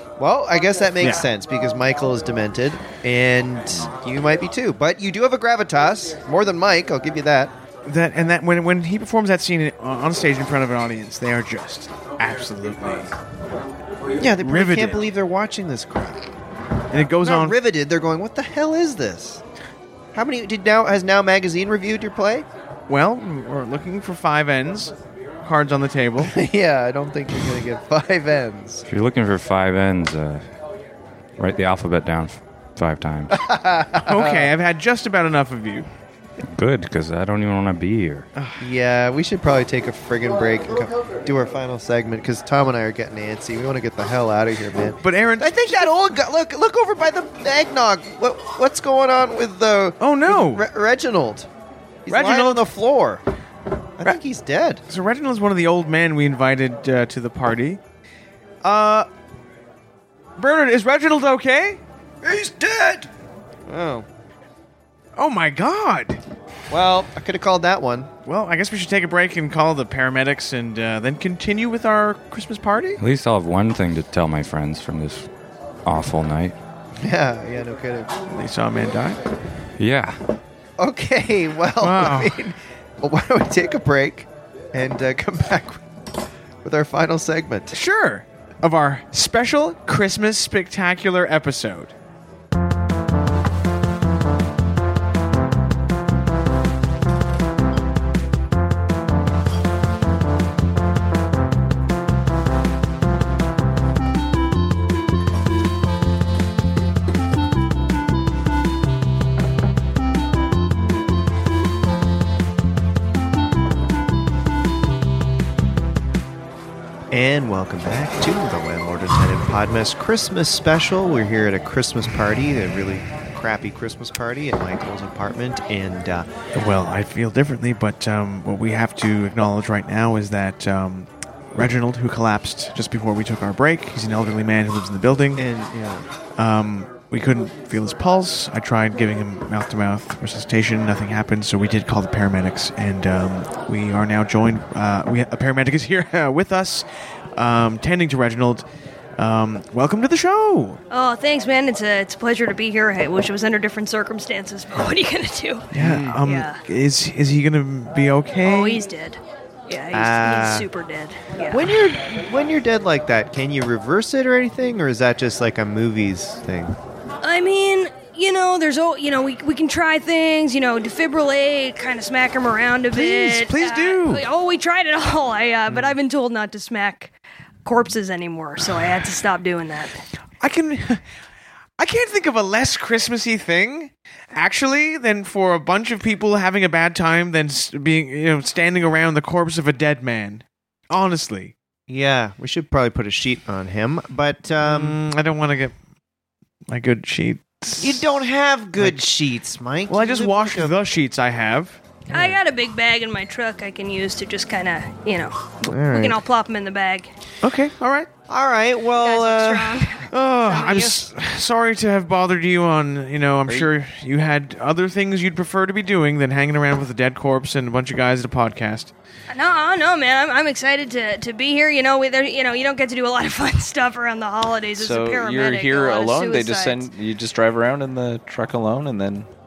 Well, I guess that makes Yeah. sense because Michael is demented, and you might be too. But you do have a gravitas more than Mike. I'll give you that. That and that when when he performs that scene in- on on stage in front of an audience, they are just absolutely. Yeah, they probably Riveted. can't believe they're watching this crap. And it goes They're not on. riveted. They're going, "What the hell is this?" How many did now has now magazine reviewed your play? Well, we're looking for five ends. Cards on the table. yeah, I don't think you're gonna get five ends. If you're looking for five ends, uh, write the alphabet down f- five times. okay, I've had just about enough of you. Good, because I don't even want to be here. Yeah, we should probably take a friggin' break and come, do our final segment because Tom and I are getting antsy. We want to get the hell out of here, man. But Aaron, I think that old guy. Look, look over by the eggnog. What, what's going on with the? Oh, no. with Re- Reginald. He's lying Reginald- on the floor. I think he's dead. So Reginald's one of the old men we invited uh, to the party. Uh, Bernard, is Reginald okay? He's dead. Oh, Oh my God! well, I could have called that one. Well, I guess we should take a break and call the paramedics and uh, then continue with our Christmas party. At least I'll have one thing to tell my friends from this awful night. Yeah, yeah, no kidding. They saw a man die. Yeah. Okay, well, Wow. I mean, well, why don't we take a break and uh, come back with our final segment? Sure. Of our special Christmas spectacular episode. And welcome back to the Landlord and Tenant Podmas Christmas special. We're here at a Christmas party, a really crappy Christmas party at Michael's apartment. And uh, Well, I feel differently, but um, what we have to acknowledge right now is that um, Reginald, who collapsed just before we took our break, he's an elderly man who lives in the building. and yeah, Um, we couldn't feel his pulse. I tried giving him mouth to mouth resuscitation. Nothing happened, so we did call the paramedics, and um, we are now joined. Uh, we a paramedic is here uh, with us, um, tending to Reginald. Um, welcome to the show. Oh, thanks, man. It's a, it's a pleasure to be here. I wish it was under different circumstances, but what are you going to do? Yeah. Um, Yeah. Is is he gonna be okay? Oh, he's dead. Yeah, he's, Ah. he's super dead. Yeah. when you're when you're dead like that, can you reverse it or anything, or is that just like a movies thing? I mean, you know, there's all, you know, we, we can try things, you know, defibrillate, kind of smack him around a Please, bit. please Uh, do. Oh, we tried it all. I uh, but I've been told not to smack corpses anymore, so I had to stop doing that. I can. I can't think of a less Christmassy thing, actually, than for a bunch of people having a bad time than s- being, you know, standing around the corpse of a dead man. Honestly, Yeah, we should probably put a sheet on him, but um, um, I don't want to get my good sheets. you don't have good sheets, Mike. Well, I You just live washed like a- the sheets I have. I got a big bag in my truck I can use to just kind of, you know, we right. can all plop him in the bag. Okay, all right. All right, well, Guys, uh, I'm strong. Oh, I'm you? s- sorry to have bothered you on, you know, I'm sure you had other things you'd prefer to be doing than hanging around with a dead corpse and a bunch of guys at a podcast. No, no, man. I'm, I'm excited to, to be here. You know, we, there, you know, you don't get to do a lot of fun stuff around the holidays as a So paramedic. you're here a lot of alone. They just suicides. send you just drive around in the truck alone, and then